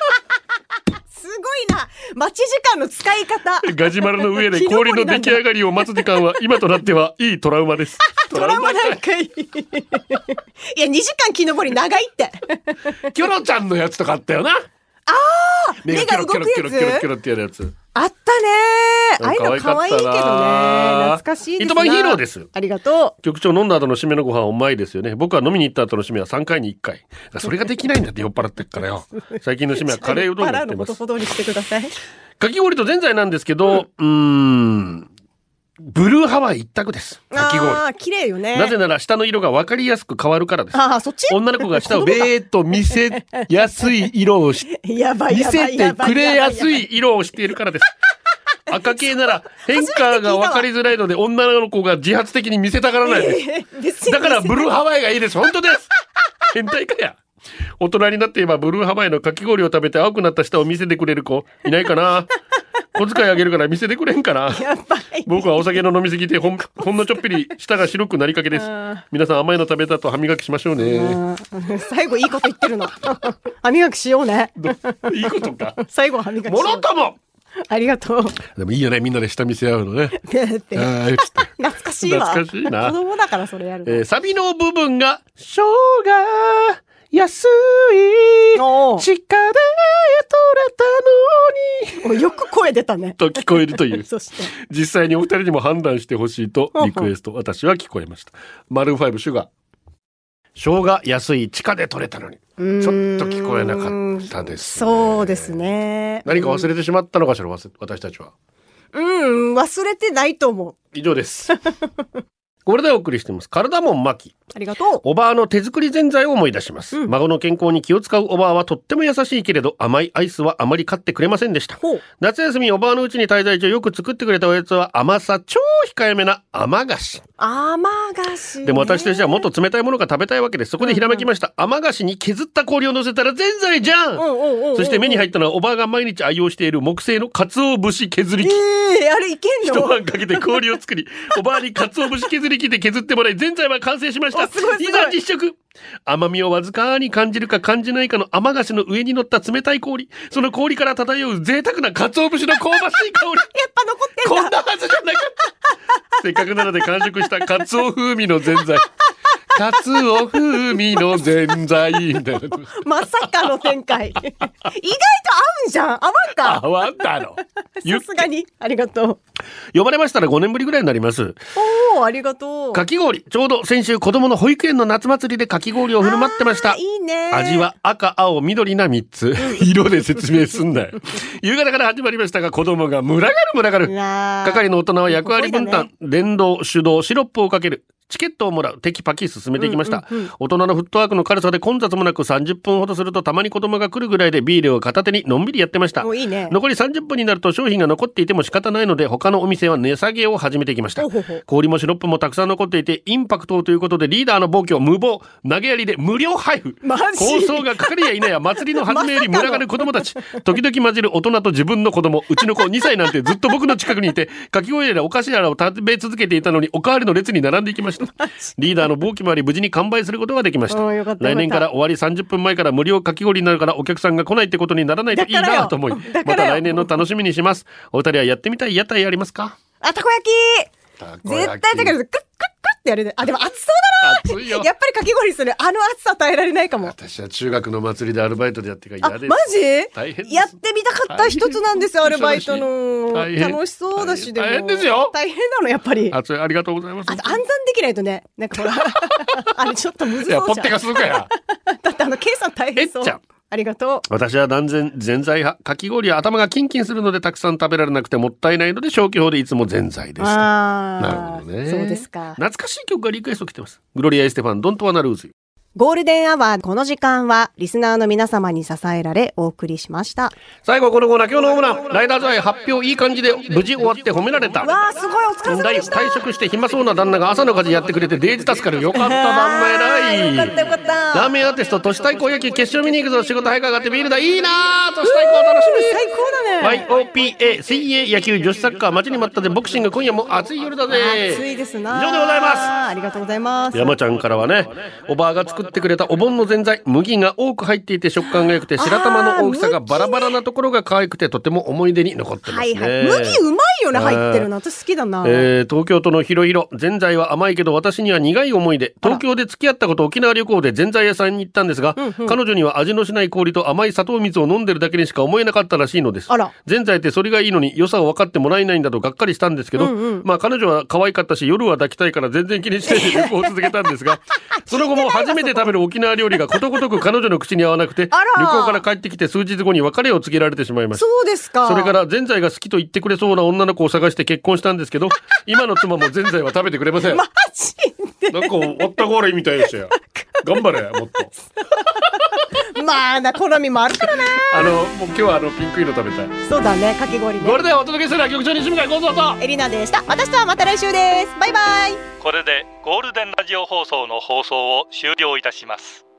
すごいな待ち時間の使い方ガジュマルの上 で氷の出来上がりを待つ時間は、今となってはい いトラウマ です。ドラマなんかいいい や2時間木登り長いってキョロちゃんのやつとかあったよな。ああ目が動くやつキョロキョロキョロキョロキョロってやるやつ。あったねああいうの可愛いけ可愛どねかったな懐かしいですな糸満ヒーローですありがと局長飲んだ後の締めのご飯うまいですよね。僕は飲みに行った後の締めは3回に1回。それができないんだって酔っ払ってっから よ。最近の締うめはカレーうどんになバラってのまほどす。ほどにしてくださいかき氷とぜんざいなんですけど、うーん。ブルーハワイ一択です。かき氷。ああ、綺麗よね。なぜなら下の色が分かりやすく変わるからです。ああ、そっち女の子が下をべーっと見せやすい色をし、 やばい見やばせいやてばい。くれやばすい色をしているからです。赤系な ら変化が分かりづらいので女の子が自発的に見せたがらないです。いや。別にだ からブルーハワイがいいです。本当です。変態かや。大人になって今ブルーハワイのかき氷を食べて青くなった舌を見せてくれる子いないかな。小遣いあげるから見せてくれんかな。やばい。僕はお酒の飲みすぎてほんほんのちょっぴり舌が白くなりかけですあ皆さん甘いの食べた後歯磨きしましょうねあー最後いいこと言ってるの。 歯磨きしようね。いいことか最後は歯磨きしもよろう。ともありがとう。でもいいよねみんなで舌見せ合うのねだってあーつって懐かしいわ。懐かしいな子供だからそれやるの。えーサビの部分が「生姜安いおー地下で取れたのにおよく声出たね」。と聞こえると いうそして。実際にお二人にも判断してほしいとリクエスト私は聞こえましたマルーンファイブシュガー生姜安い地下で取れたのにうーんちょっと聞こえなかったですねそうですね。何か忘れてしまったのかしらわす私たちはうん、忘れてないと思う。以上です これでお送りしてますカルダモンマキありがとおばあの手作りぜんざいを思い出します、うん孫の健康に気を使うおばあはとっても優しいけれど甘いアイスはあまり買ってくれませんでしたう。ほう。夏休みおばあの家に滞在中よく作ってくれたおやつは甘さ超控えめな甘菓子甘菓子、ね。でも私としてはもっと冷たいものが食べたいわけですそこでひらめきました、甘菓子に削った氷を乗せたらぜんざいじゃん、うんうんうんうん、そして目に入っったのはおばあが毎日愛用している木製の鰹節削り器ええあれいけん一の晩かけて氷を作り、 おばあに鰹節削り器で削ってもらい、ぜんざいは完成しました。おすごいすごいざ実食甘みをわずかに感じるか感じないかの甘菓子の上に乗った冷たい氷、その氷から漂う贅沢な鰹節の香ばしい香り。やっぱ残ってん こだ。んなはずじゃなかった。せっかくなので完食した鰹風味のぜんざい。鰹風味のぜんざいみたいな。まさかの展開。 意外と合うんじゃん。合わんあか。わんだろ。言っさすがに。ありがとう。呼ばれましたら5年ぶりぐらいになります。おお、ありがとう。かき氷ちょうど先週子供の保育園の夏祭りでかき氷を振る舞ってましたあーいいね。味。は赤青緑な3つ色で説明すんだよ夕方から始まりましたが子供が群がる群がうるわー係の大人は役割分すごい担、連動手動シロップをかけるチケットをもらうテキパキ進めていきました、うんうんうん大人のフットワークの軽さで混雑もなく30分ほどするとたまに子供が来るぐらいでビールを片手にのんびりやってましたもういいね。残り30分になると商品が残っていても仕方ないので他のお店は値下げを始めてきましたほうほうほう氷もシロップもたくさん残っていてインパクトをということでリーダーの暴挙無謀投げやりで無料配布マジ構想がかかりやいなや祭りの始めより群がる子供たち時々混じる大人と自分の子供うちの子2歳なんてずっと僕の近くにいてかき氷やらお菓子やらを食べ続けていたのにおかわりの列に並んでいきましたリーダーの暴挙もあり無事に完売することができましたおーよかったよかった来年から終わり30分前から無料かき氷になるからお客さんが来ないってことにならないといいだからなよと思いだまからよた来年の楽しみにしますお二人はやってみたい屋台ありますかあ、たこ焼き絶対だけど、クックックッってやるね。あ、でも暑そうだ暑ないよやっぱりかき氷する。あの暑さ耐えられないかも。私は中学の祭りでアルバイトでやってからあ、嫌マでジす大変ですやってみたかった一つなんですよ、大アル変バイトの。大変楽しそうだし、でも。大変ですよ大変なの、やっぱり。ああそれありがとうございますと、暗算できないとね、な んかほら、あれちょっとむずいやそポうじッテゃカん。するかやだってあの、計算大変そえうっちゃん。ありがと 私は断然全財派かき氷は頭がキンキンするのでたくさん食べられなくてもったいないので消去法でいつも全財う。ですなあるあほどねそうですか。懐かしい曲がリクエスト来てますグロリア・エステファン「ドントワナルーズゴールデンアワー、この時間は、リスナーの皆様に支えられ、お送りしました。最後はこのコーナー今日のホームランライダーズ愛発表いい感じで無事終わって褒められたわあ、すごい、お疲れ様第でした。退職して暇そうな旦那が朝の家事やってくれてデイジ助かるよかった旦那偉いあーよかったよかったラーメンアーティスト都市対抗野球決勝見に行くぞ仕事早く上がってビールだいいなあ都市対抗楽し最高だね。み YOPA 水泳野球女子サッカー待ちに待ったでボクシング今夜も暑い夜だぜ暑いですな。以上でございますありがとうございます。山ちゃんからはねおばあが作ってくれたお盆のぜんざい麦が多く入っていて食感が良くて白玉の大きさがバラバラなところが可愛くてとても思い出に残ってますはねいはい。麦うまいよね、ね入ってるの。私好きだな。えー東京都のひろひろ、ぜんざいは甘いけど私には苦い思いで、東京で付き合ったこと沖縄旅行でぜんざい屋さんに行ったんですが、彼女には味のしない氷と甘い砂糖水を飲んでるだけにしか思えなかったらしいのですあら。ぜんざいってそれがいいのに良さを分かってもらえないんだとがっかりしたんですけど、まあ彼女は可愛かったし夜は抱きたいから全然気にしないで旅行を続けたんですが、その後も初めて食べる沖縄料理がことごとく彼女の口に合わなくて、旅あら行から帰ってきて数日後に別れを告げられてしまいましたそうですか。それから、ぜんざいが好きと言ってくれそうな女の子を探して結婚したんですけど、今の妻もぜんざいは食べてくれません。マなんジか、おったこわれみたいでしたよ。頑張れ、もっと。でまあな、好みもあるからな。あの、もう今日はあの、ピンク色食べたい。そうだね、かき氷こね。れでお届けするのは局長西村幸三とエリナでした。私とはまた来週です。バイバイ。これでゴールデンラジオ放送の放送を終了いたします